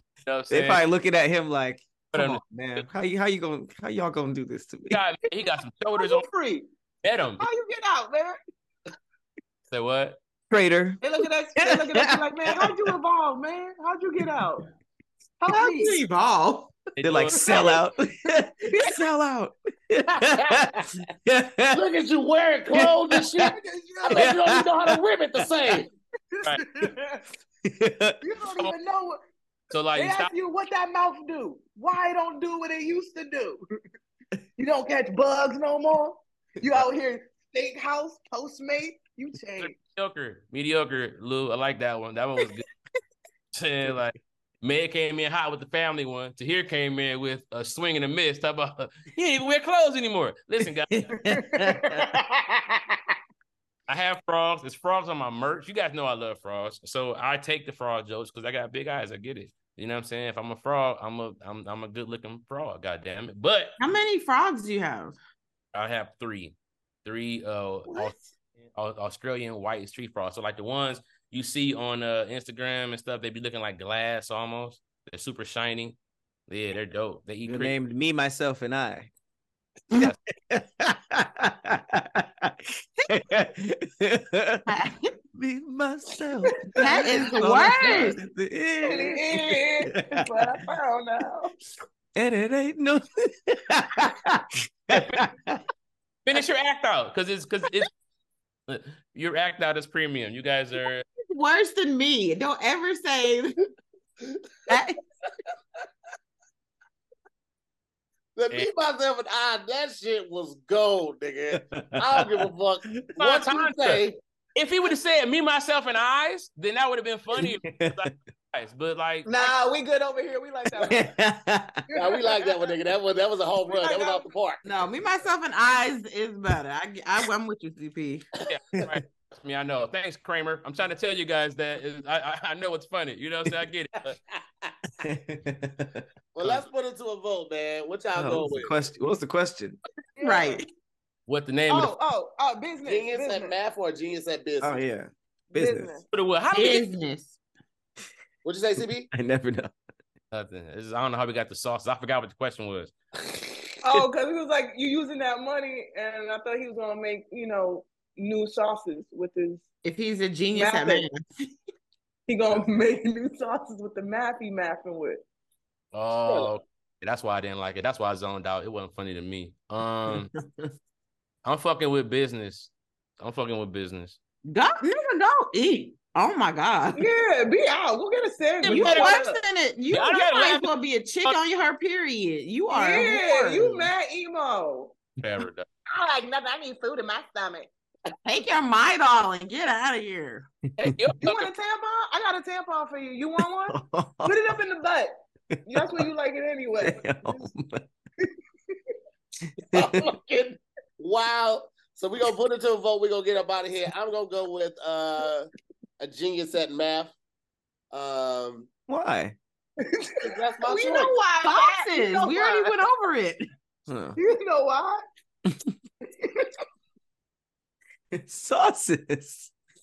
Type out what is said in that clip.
know I'm They probably looking at him like, come on, man. How you how you gonna how y'all gonna do this to me? He got, he got some shoulders you on. free? Get him. How you get out, man? Say what? Traitor. They looking at they looking at you like, man, how'd you evolve, man? How'd you get out? How How about you you? evolve? They're like sell out. sell out. Look at you wearing clothes and shit. I bet you don't even know how to rip it the same. You don't even know what So like they you ask you what that mouth do. Why it don't do what it used to do? You don't catch bugs no more. You out here steakhouse, Postmate. You change. mediocre, mediocre, Lou. I like that one. That one was good. Saying like Meg came in hot with the family one. Tahir came in with a swing and a miss. Talk about he ain't even wear clothes anymore. Listen, guys, I have frogs. There's frogs on my merch. You guys know I love frogs, so I take the frog jokes because I got big eyes. I get it. You know what I'm saying? If I'm a frog, I'm a I'm I'm a good looking frog. God damn it! But How many frogs do you have? I have three, three uh What? Australian White's tree frogs. So like the ones you see on uh Instagram and stuff, they be looking like glass almost. They're super shiny. Yeah, they're dope. They eat You crickets. named me, myself, and I. me, myself. That is the worst. at the end. but I found out. and it ain't no. Finish your act out because it's because it's your act out is premium. You guys are Worse than me. Don't ever say that. The me, myself, and I, that shit was gold, nigga. I don't give a fuck what you say. if he would have said me, myself, and eyes, then that would have been funny. but like Nah, we good over here. We like that. one. Nah, we like that one, nigga. That was that was a home run. That was off the park. No, me, myself, and eyes is better. I, I, I'm with you, CP. yeah, right. Trust me, I know. Thanks, Kramer. I'm trying to tell you guys that is- I, I I know it's funny. You know, what I'm saying I get it. Well, let's put it to a vote, man. What y'all Oh, going what's the with? question? What's the question? Right. what the name of Oh, oh, oh, business. Genius business. at math or genius at business? Oh yeah, business. business. the what? How do we get Business. What'd you say, CP? I never know. nothing? Is- I don't know how we got the sauces. I forgot what the question was. Oh, because he was like, you using that money, and I thought he was gonna make, you know, new sauces with his. If he's a genius at math. He gonna make new sauces with the math he mathing with. Oh, okay. that's why I didn't like it. That's why I zoned out. It wasn't funny to me. Um, I'm fucking with business. I'm fucking with business. Go, nigga, go eat. Oh my God. Yeah, be out. Go get a sandwich. You better- worse than it. You, Yeah, you might as well be a chick on your her period. You are. Yeah, whore. you mad emo. Whatever. though. I like nothing. I need food in my stomach. Take your Midol and get out of here. Hey, You want a tampon? I got a tampon for you. You want one? Put it up in the butt. That's where you like it anyway. Fucking wow. So we're gonna put it to a vote. We're gonna get up out of here. I'm gonna go with uh a genius at math. Um Why? that's my you choice. know why? Sauces. You know we already went over it. Huh. You know why? Sauces.